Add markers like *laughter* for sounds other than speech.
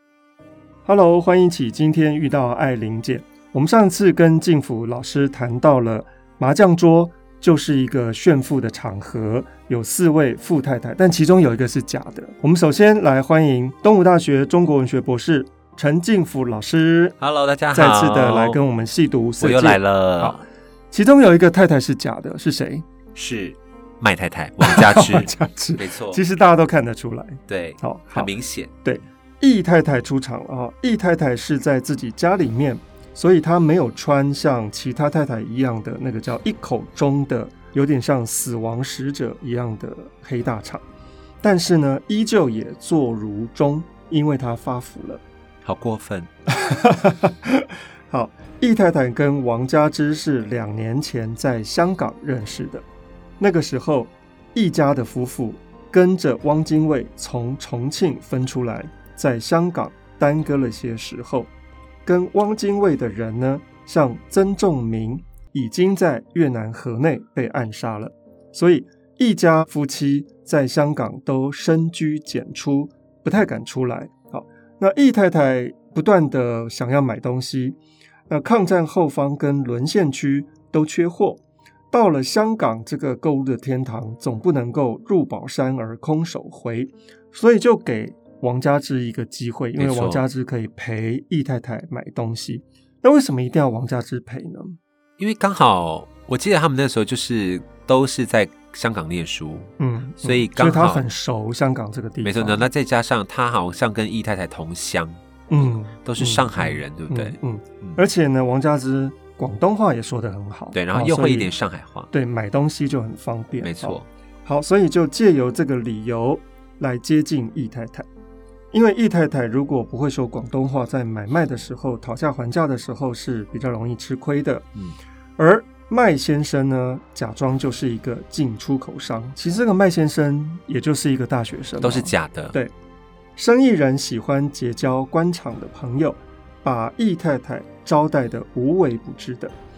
Hello，欢迎起今天遇到艾琳姐。我们上次跟静福老师谈到了麻将桌就是一个炫富的场合，有四位富太太，但其中有一个是假的。我们首先来欢迎东吴大学中国文学博士陈静福老师。 Hello，大家好，再次的来跟我们细读四我又界来了，好其中有一个太太是假的，是谁？是麦太太王佳 *laughs* 芝，王佳芝没错，其实大家都看得出来。对，好，好很明显，易太太出场了啊！易太太是在自己家里面，所以她没有穿像其他太太一样的那个叫一口钟的，有点像死亡使者一样的黑大氅，但是呢，依旧也坐如钟，因为她发福了。好过分， *laughs* 好，易太太跟王佳芝是两年前在香港认识的。那个时候，易家的夫妇跟着汪精卫从重庆分出来，在香港耽搁了些时候。跟汪精卫的人呢，像曾仲明，已经在越南河内被暗杀了。所以，易家夫妻在香港都深居简出，不太敢出来。好，那易太太不断的想要买东西，那抗战后方跟沦陷区都缺货，到了香港这个购物的天堂，总不能够入宝山而空手回，所以就给王家之一个机会，因为没错王家之可以陪易太太买东西。那为什么一定要王家之陪呢？因为刚好我记得他们那时候就是都是在香港念书，嗯，所以嗯所刚以他好很熟香港这个地方，没错呢，那再加上他好像跟易太太同乡，嗯，都是嗯上海人，对不对？嗯，嗯嗯而且呢，王家之广东话也说得很好，对，然后啊又所会以一点上海话，对，买东西就很方便。没哦错，好，所以就借由这个理由来接近易太太，因为易太太如果不会说广东话，在买卖的时候讨价还价的时候是比较容易吃亏的。嗯，而麦先生呢，假装就是一个进出口商，其实这个麦先生也就是一个大学生嘛，啊都是假的，哦对生意人喜欢结交官场的朋友，把易太太招待的无微不至的。